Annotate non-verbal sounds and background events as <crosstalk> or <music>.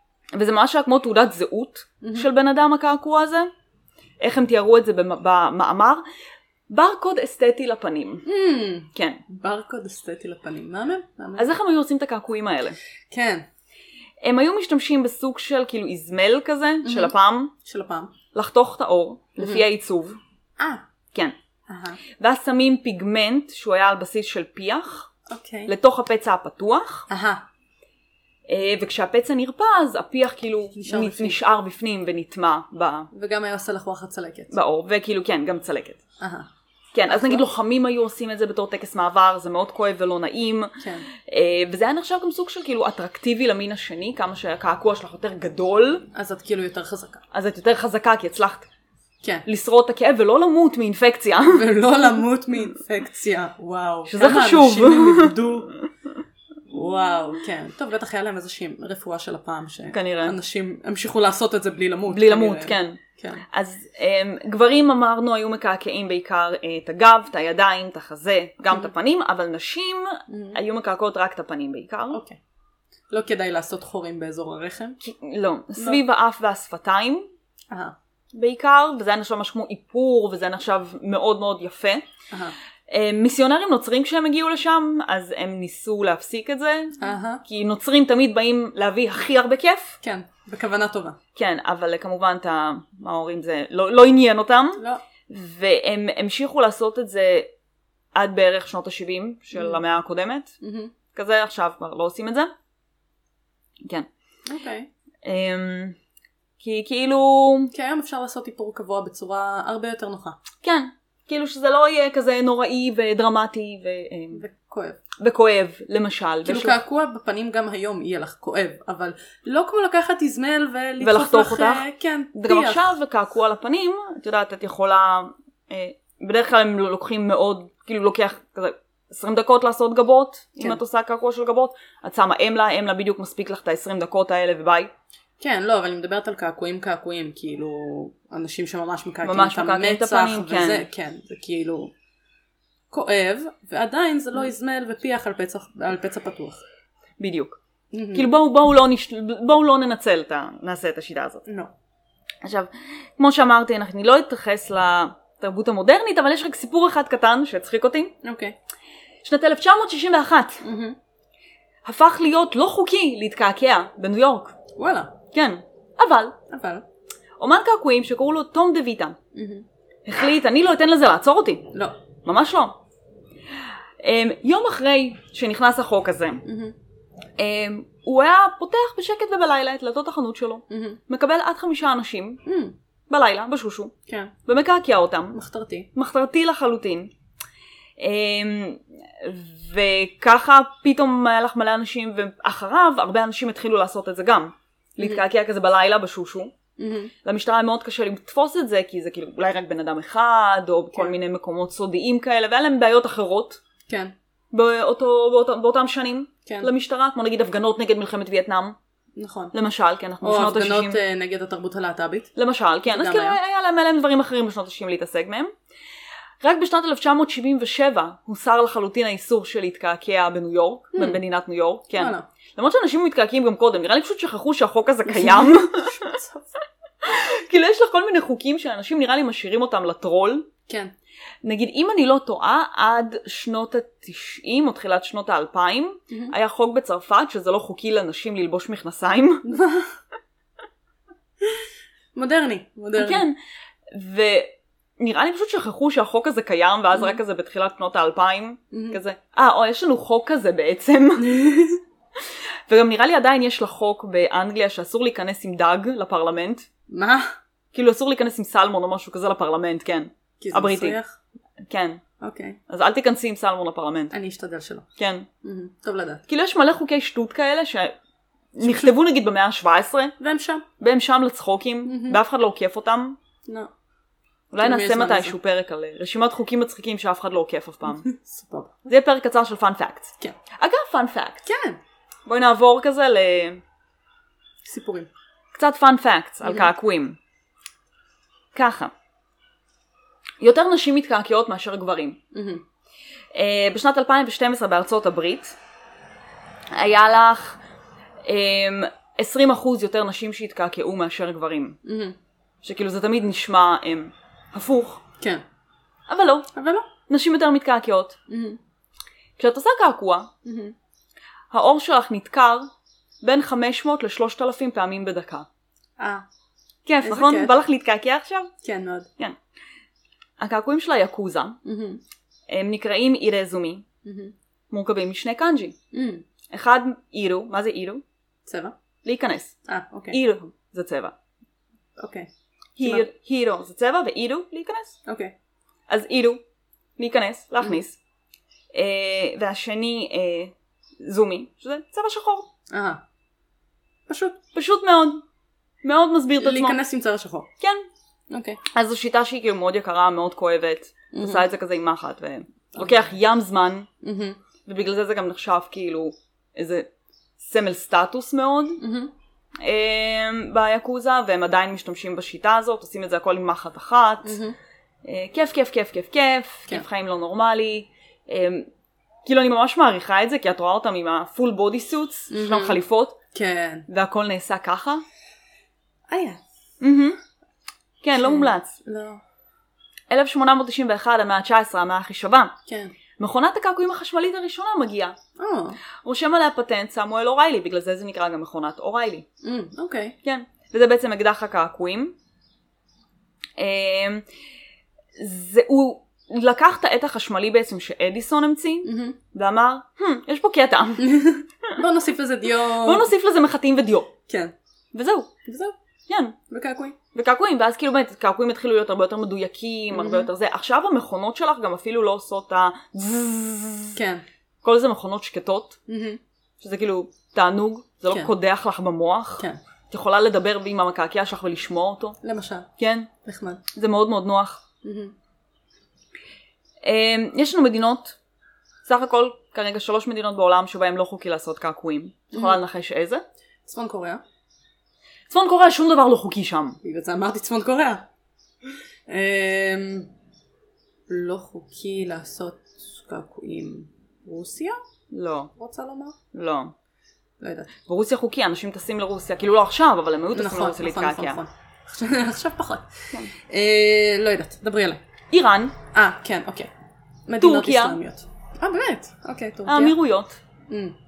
וזה ממש היה כמו תעודת זהות של בן אדם הקעקוע הזה. איך הם תיארו את זה במ- במאמר? ברקוד אסתטי לפנים, Mm, כן. ברקוד אסתטי לפנים. מהמם? מהמם. אז איך הם היו עושים את הקעקועים האלה? כן. הם היו משתמשים בסוג של כאילו איזמל כזה, של הפעם, של הפעם. לחתוך את האור, לפי העיצוב, אה. כן. אהה. ואז שמים פיגמנט שהוא היה על בסיס של פיח, אוקיי. לתוך הפצע הפתוח, אהה. אה, וכשהפצע נרפא אז הפיח כאילו נשאר נ- בפנים. נשאר בפנים ונטמע ב- וגם היה עושה לך וואחד צלקת. באור, וכאילו כן, גם צלקת. אהה. כן, אז נגיד לוחמים היו עושים את זה בתור טקס מעבר, זה מאוד כואב ולא נעים, כן. אה, וזה היה נחשב גם סוג של כאילו אטרקטיבי למין השני, כמה שהקעקוע שלך יותר גדול, אז את כאילו יותר חזקה. אז את יותר חזקה כי הצלחת כן. לשרוד את הכאב ולא למות מאינפקציה. <laughs> ולא למות מאינפקציה, וואו. שזה חשוב. כמה אנשים איבדו. וואו, כן. טוב, בטח היה להם איזושהי רפואה של הפעם, כנראה. שאנשים המשיכו לעשות את זה בלי למות. בלי למות, כנראה. כן. כן. אז um, גברים אמרנו היו מקעקעים בעיקר uh, את הגב, את הידיים, את החזה, גם את הפנים, אבל נשים היו מקעקעות רק את הפנים בעיקר. אוקיי. לא כדאי לעשות חורים באזור הרחם. כי, לא, סביב האף והשפתיים אהה. בעיקר, וזה היה נחשב ממש כמו איפור, וזה היה נחשב מאוד מאוד יפה. אהה. אה, מיסיונרים נוצרים כשהם הגיעו לשם, אז הם ניסו להפסיק את זה. אהה. כי נוצרים תמיד באים להביא הכי הרבה כיף, כן, בכוונה טובה. כן, אבל אה, כמובן את המאורים זה לא, לא עניין אותם. לא. והם המשיכו לעשות את זה עד בערך שנות ה-70 של Mm. המאה הקודמת, מהמם. כזה עכשיו כבר לא עושים את זה. כן. אוקיי. אמ, כי כאילו, כי היום אפשר לעשות איפור קבוע בצורה הרבה יותר נוחה. כן, כאילו שזה לא יהיה כזה נוראי ודרמטי ו- אמ, וכואב. וכואב, למשל. כאילו ויש לך- קעקוע בפנים גם היום יהיה לך כואב, אבל לא כמו לקחת איזמל ולדחוף ולחתוך לך, אותך. אה, כן, גם פיח. עכשיו קעקוע על הפנים, את יודעת, את יכולה, אה, בדרך כלל הם לוקחים מאוד, כאילו לוקח כזה 20 דקות לעשות גבות, כן. אם את עושה קעקוע של גבות, את שמה אמלה, אמלה בדיוק מספיק לך את ה-20 דקות האלה וביי. כן, לא, אבל אני מדברת על קעקועים קעקועים, כאילו, אנשים שממש מקעקעים ממש את מקעקעים את המצח, הפנים, וזה, כן, זה כאילו כואב, ועדיין זה לא Mm. איזמל ופיח על פצע, על פצע פתוח. בדיוק. כאילו בואו, בואו, לא, נש... בואו לא ננצל את ה... נעשה את השיטה הזאת. לא. עכשיו, כמו שאמרתי, אני לא אתייחס לתרבות המודרנית, אבל יש רק סיפור אחד קטן שהצחיק אותי. אוקיי. Mm-hmm. שנת 1961 הפך להיות לא חוקי להתקעקע בניו יורק. וואלה, כן. אבל, אבל, אומן קעקועים שקראו לו תום דה ויטה, Mm-hmm. החליט, אני לא אתן לזה לעצור אותי. לא. ממש לא. אמ, יום אחרי שנכנס החוק הזה, Mm-hmm. אמ, Mm-hmm. הוא היה פותח בשקט ובלילה את דלתות החנות שלו, מקבל עד חמישה אנשים, בלילה, בשושו, Mm, כן, ומקעקע אותם, מחתרתי. מחתרתי לחלוטין. אמ, וככה פתאום היה לך מלא אנשים, ואחריו הרבה אנשים התחילו לעשות את זה גם. להתקעקע כזה בלילה בשושו. למשטרה היה מאוד קשה לתפוס את זה, כי זה כאילו אולי רק בן אדם אחד, או כל כן. מיני מקומות סודיים כאלה, והיה להם בעיות אחרות כן, באותו, באותו, באותם שנים כן, למשטרה, כמו נגיד הפגנות נגד מלחמת וייטנאם, נכון. למשל, כי אנחנו או בשנות ה-60. הפגנות אה, נגד התרבות הלהט"בית. למשל, כן, אז גם כאילו היה. היה להם, היה להם דברים אחרים בשנות ה-90 להתעסק מהם. רק בשנת 1977 הוסר לחלוטין האיסור של להתקעקע בניו יורק, Hmm. במדינת ניו יורק, כן. וואלה. למרות שאנשים מתקעקעים גם קודם, נראה לי פשוט שכחו שהחוק <laughs> הזה קיים. כאילו יש לך כל מיני חוקים שאנשים נראה לי משאירים אותם לטרול. כן, נגיד אם אני לא טועה, עד שנות ה-90 או תחילת שנות ה-2000, Mhm. היה חוק בצרפת שזה לא חוקי לנשים ללבוש מכנסיים. מודרני, מודרני. כן, ונראה לי פשוט שכחו שהחוק הזה קיים, ואז רק כזה בתחילת שנות האלפיים, Mhm. כזה, אה, או, יש לנו חוק כזה בעצם. <laughs> וגם נראה לי עדיין יש לה חוק באנגליה שאסור להיכנס עם דג לפרלמנט. <laughs> מה? כאילו אסור להיכנס עם סלמון או משהו כזה לפרלמנט, כן. כי זה הבריטי. מסריח? כן. אוקיי, אז אל תיכנסי עם סלמון לפרלמנט. אני אשתדל שלא. כן. Mhm. טוב לדעת. כאילו יש מלא חוקי שטות כאלה שנכתבו נגיד במאה ה-17, והם שם. והם שם לצחוקים, Mhm. ואף אחד לא עוקף אותם. לא. אולי למי יש נעשה זמן לזה? מתישהו פרק על אה, רשימת חוקים מצחיקים שאף אחד לא עוקף אף פעם. סבבה. זה יהיה פרק קצר של פאנפקט. כן. אגב, פאנפקט. כן. בואי נעבור כזה ל... סיפורים. קצת פאנפקט על Mhm. קעקועים. ככה. יותר נשים מתקעקעות מאשר גברים. Mhm. אה, בשנת 2012 בארצות הברית היה לך אמ, 20% יותר נשים שהתקעקעו מאשר גברים. Mhm. שכאילו זה תמיד נשמע אמ, הפוך, כן. אבל לא, אבל לא. נשים יותר מתקעקעות. Mhm. כשאת עושה קעקוע, Mhm. העור שלך נדקר בין 500 ל-3,000 פעמים בדקה. אה, כיף, איזה נכון? כיף. בא לך להתקעקע עכשיו? כן מאוד. הקעקועים של היאקוזה Mhm. הם נקראים אירזומי, Mhm. מורכבים משני קאנג'י. Mhm. אחד אירו, מה זה אירו? צבע? להיכנס. אה, אוקיי. אירו זה צבע. אוקיי. היר- הירו זה צבע ואירו להיכנס. אוקיי. אז אירו, להיכנס, Mm. להכניס. אה, והשני אה, זומי, שזה צבע שחור. אהה. אה. פשוט פשוט מאוד. מאוד מסביר את עצמו. להיכנס עם צבע שחור. כן. אוקיי. אז זו שיטה שהיא כאילו מאוד יקרה, מאוד כואבת. Mm-hmm. עושה את זה כזה עם מחט, ולוקח ים זמן, מהמם. ובגלל זה זה גם נחשב כאילו איזה סמל סטטוס מאוד מהמם. אה, ביקוזה, והם עדיין משתמשים בשיטה הזאת, עושים את זה הכל עם מחט אחת. מהמם. אה, כיף, כיף, כיף, כיף, כיף, כן. כיף חיים לא נורמלי. אה, כאילו אני ממש מעריכה את זה, כי את רואה אותם עם הפול בודי סוטס, יש להם Mhm. חליפות, כן. והכל נעשה ככה. איה. מהמם. כן, לא כן. מומלץ. לא. 1891, המאה ה-19, המאה הכי שווה. כן. מכונת הקעקועים החשמלית הראשונה מגיעה. אה. רושם עליה פטנט סמואל אוריילי, בגלל זה זה נקרא גם מכונת אוריילי. Mm, אוקיי. כן. וזה בעצם אקדח הקעקועים. אמ, זה, הוא לקח את העט החשמלי בעצם שאדיסון המציא, מהמם. ואמר, "הם, יש פה קטע, <laughs> בוא נוסיף לזה דיו. בוא נוסיף לזה מחטים ודיו. כן. וזהו, וזהו. כן. וקעקועים. וקעקועים, ואז כאילו באמת, קעקועים התחילו להיות הרבה יותר מדויקים, הרבה Mhm. יותר זה. עכשיו המכונות שלך גם אפילו לא עושות את ה... כן. כל זה מכונות שקטות. מהמם. שזה כאילו תענוג, זה לא כן. קודח לך במוח. כן. את יכולה לדבר עם המקעקע שלך ולשמוע אותו, למשל. כן? נחמד. זה מאוד מאוד נוח. מהמם. אמ, יש לנו מדינות, סך הכל כרגע שלוש מדינות בעולם שבהן לא חוקי לעשות קעקועים. את יכולה Mm-hmm. לנחש איזה? צפון קוריאה. צפון קוריאה שום דבר לא חוקי שם. בגלל זה אמרתי צפון קוריאה. אמ, לא חוקי לעשות קעקועים. רוסיה? לא, רוצה לומר? לא. לא יודעת. ברוסיה חוקי, אנשים טסים לרוסיה, כאילו לא עכשיו, אבל הם היו טסים נכון, לרוסיה נכון, נכון, להתקעקע. נכון. <laughs> עכשיו- עכשיו פחות. כן. אה, לא יודעת, דברי עליי. איראן, אה, כן, אוקיי. מדינות טורקיה. אסלאמיות. אה, באמת? אוקיי, טורקיה. האמירויות, Mm,